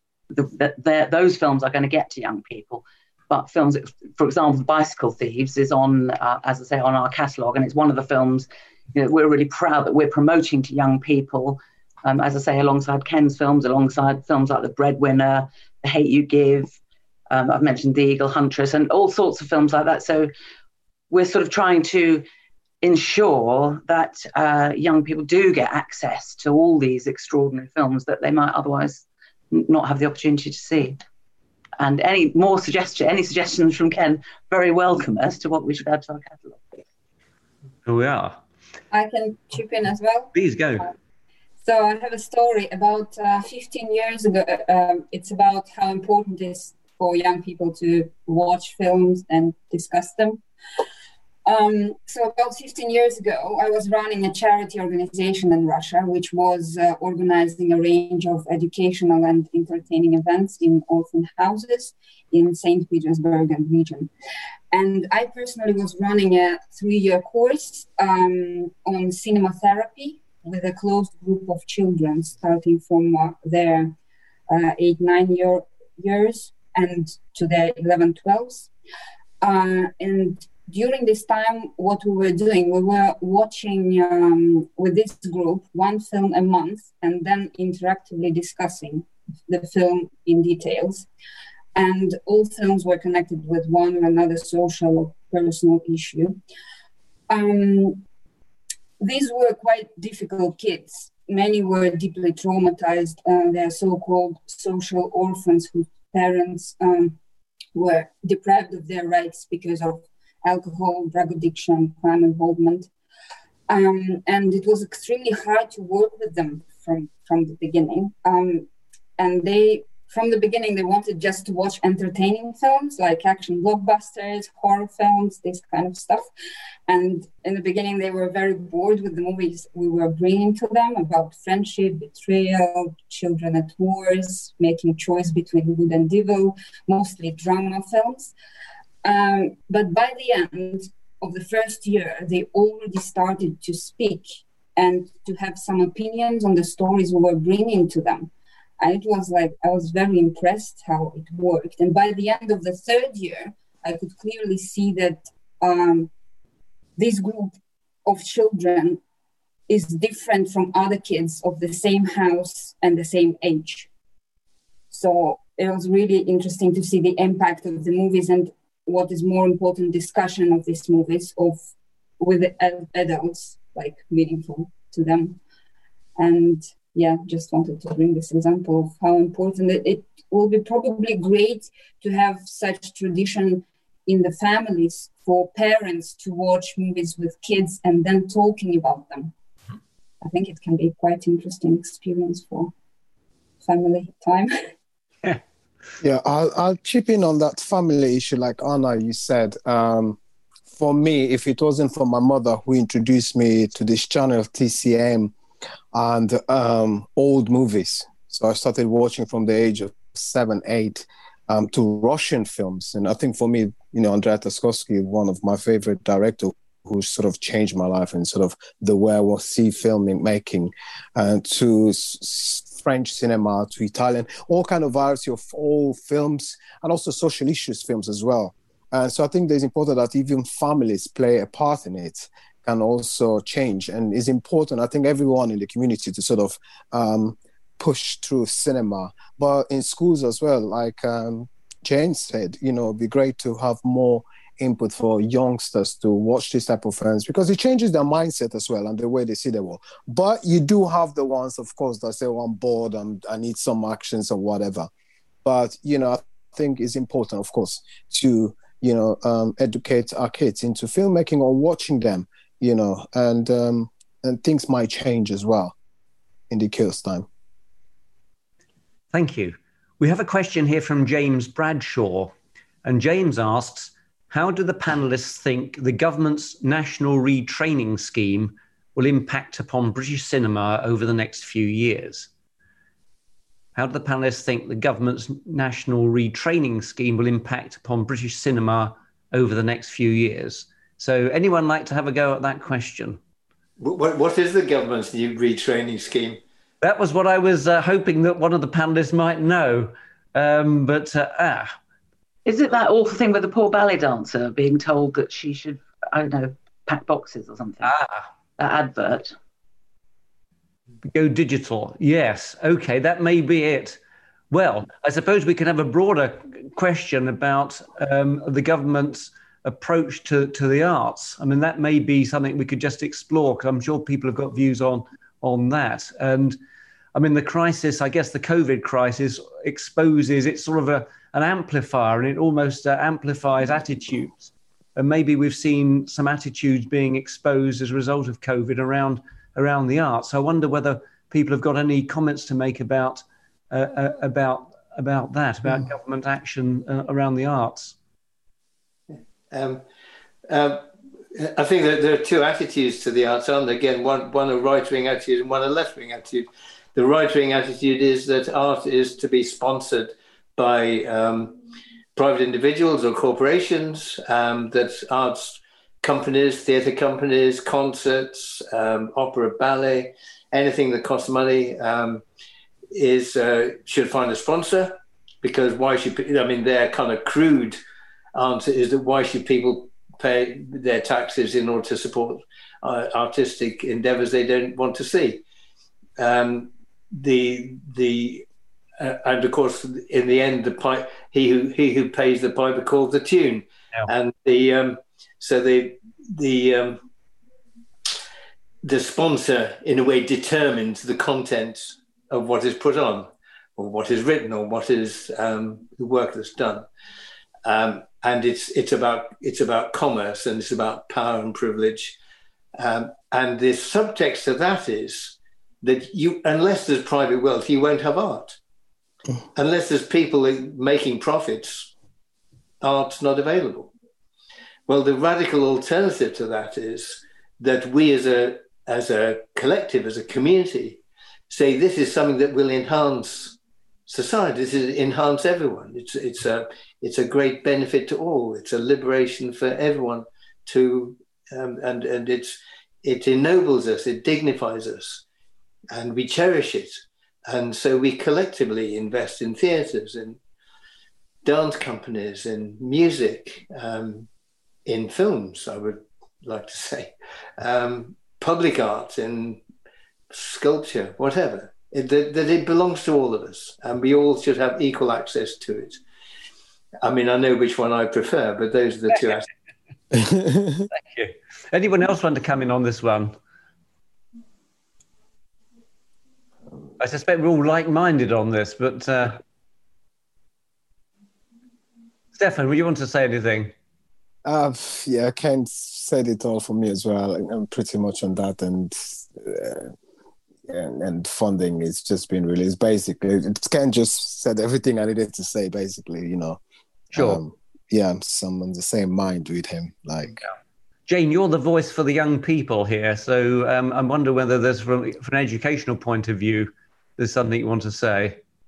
those films are going to get to young people. But films, for example, Bicycle Thieves is on, uh, as I say, on our catalogue, and it's one of the films you know, we're really proud that we're promoting to young people. Um, as I say, alongside Ken's films, alongside films like The Breadwinner, The Hate You Give, um, I've mentioned The Eagle Huntress and all sorts of films like that. So we're sort of trying to ensure that uh, young people do get access to all these extraordinary films that they might otherwise not have the opportunity to see. And any more suggestion, any suggestions from Ken, very welcome as to what we should add to our catalogue. Here we are. I can chip in as well. Please go. Uh, so I have a story about uh, 15 years ago. Um, it's about how important it is for young people to watch films and discuss them. Um, so about 15 years ago, I was running a charity organization in Russia, which was uh, organizing a range of educational and entertaining events in orphan houses in St. Petersburg and region. And I personally was running a three-year course um, on cinema therapy with a closed group of children, starting from uh, their uh, eight, nine year, years and to the 11 12s. Uh, and during this time, what we were doing, we were watching um, with this group one film a month and then interactively discussing the film in details. And all films were connected with one or another social or personal issue. Um, these were quite difficult kids. Many were deeply traumatized. Uh, they are so called social orphans whose parents um, were deprived of their rights because of alcohol, drug addiction, crime involvement. Um, and it was extremely hard to work with them from, from the beginning. Um, and they from the beginning they wanted just to watch entertaining films like action blockbusters horror films this kind of stuff. And in the beginning they were very bored with the movies we were bringing to them about friendship betrayal children at wars making choice between good and evil mostly drama films. Um, but by the end of the first year they already started to speak and to have some opinions on the stories we were bringing to them and it was like, I was very impressed how it worked. And by the end of the third year, I could clearly see that um, this group of children is different from other kids of the same house and the same age. So it was really interesting to see the impact of the movies and what is more important discussion of these movies of with adults like meaningful to them and yeah, just wanted to bring this example of how important it, it will be probably great to have such tradition in the families for parents to watch movies with kids and then talking about them. I think it can be quite interesting experience for family time. Yeah, yeah I'll, I'll chip in on that family issue. Like Anna, you said, um, for me, if it wasn't for my mother who introduced me to this channel of TCM, and um, old movies. So I started watching from the age of seven, eight, um, to Russian films. And I think for me, you know, Andrei Tarkovsky, one of my favorite directors, who sort of changed my life and sort of the way I was see filming making, and to s- French cinema, to Italian, all kind of variety of all films, and also social issues films as well. And so I think it's important that even families play a part in it can also change and is important. I think everyone in the community to sort of um, push through cinema, but in schools as well. Like um, Jane said, you know, it'd be great to have more input for youngsters to watch this type of films because it changes their mindset as well and the way they see the world. But you do have the ones, of course, that say, "Oh, I'm bored, and I need some actions or whatever." But you know, I think it's important, of course, to you know um, educate our kids into filmmaking or watching them you know, and um, and things might change as well in the chaos time. Thank you. We have a question here from James Bradshaw, and James asks, "How do the panelists think the government's national retraining scheme will impact upon British cinema over the next few years?" How do the panelists think the government's national retraining scheme will impact upon British cinema over the next few years? So, anyone like to have a go at that question? What, what is the government's new retraining scheme? That was what I was uh, hoping that one of the panelists might know. Um, but uh, ah. Is it that awful thing with the poor ballet dancer being told that she should, I don't know, pack boxes or something? Ah. That advert. Go digital. Yes. Okay, that may be it. Well, I suppose we can have a broader question about um, the government's approach to, to the arts. I mean, that may be something we could just explore because I'm sure people have got views on on that. And I mean, the crisis, I guess the COVID crisis exposes, it's sort of a, an amplifier and it almost uh, amplifies attitudes. And maybe we've seen some attitudes being exposed as a result of COVID around around the arts. So I wonder whether people have got any comments to make about uh, uh, about about that, about mm. government action uh, around the arts. Um, um, I think that there are two attitudes to the arts, aren't there? Again, one, one a right wing attitude and one a left wing attitude. The right wing attitude is that art is to be sponsored by um, private individuals or corporations, um, that arts companies, theatre companies, concerts, um, opera, ballet, anything that costs money um, is uh, should find a sponsor because why should I mean they're kind of crude answer is that why should people pay their taxes in order to support uh, artistic endeavors they don't want to see? Um, the the uh, and of course, in the end, the pipe, he who he who pays the piper calls the tune, yeah. and the um, so the the um, the sponsor in a way determines the content of what is put on, or what is written, or what is um, the work that's done, um, and it's it's about it's about commerce and it's about power and privilege, um, and the subtext of that is that you unless there's private wealth, you won't have art. Unless there's people making profits, art's not available. Well, the radical alternative to that is that we as a as a collective, as a community, say this is something that will enhance society. This is enhance everyone. It's it's a it's a great benefit to all. It's a liberation for everyone to um, and and it's it ennobles us. It dignifies us, and we cherish it. And so we collectively invest in theatres, in dance companies, in music, um, in films, I would like to say, um, public art, in sculpture, whatever. It, that, that it belongs to all of us, and we all should have equal access to it. I mean, I know which one I prefer, but those are the two aspects. Thank you. Anyone else want to come in on this one? I suspect we're all like-minded on this, but uh, Stefan, would you want to say anything? Uh, yeah, Ken said it all for me as well. I'm pretty much on that, and uh, and, and funding is just been released. Basically, Ken just said everything I needed to say. Basically, you know. Sure. Um, yeah, I'm on the same mind with him. Like. Yeah. Jane, you're the voice for the young people here, so um, I wonder whether there's, from, from an educational point of view, there's something you want to say.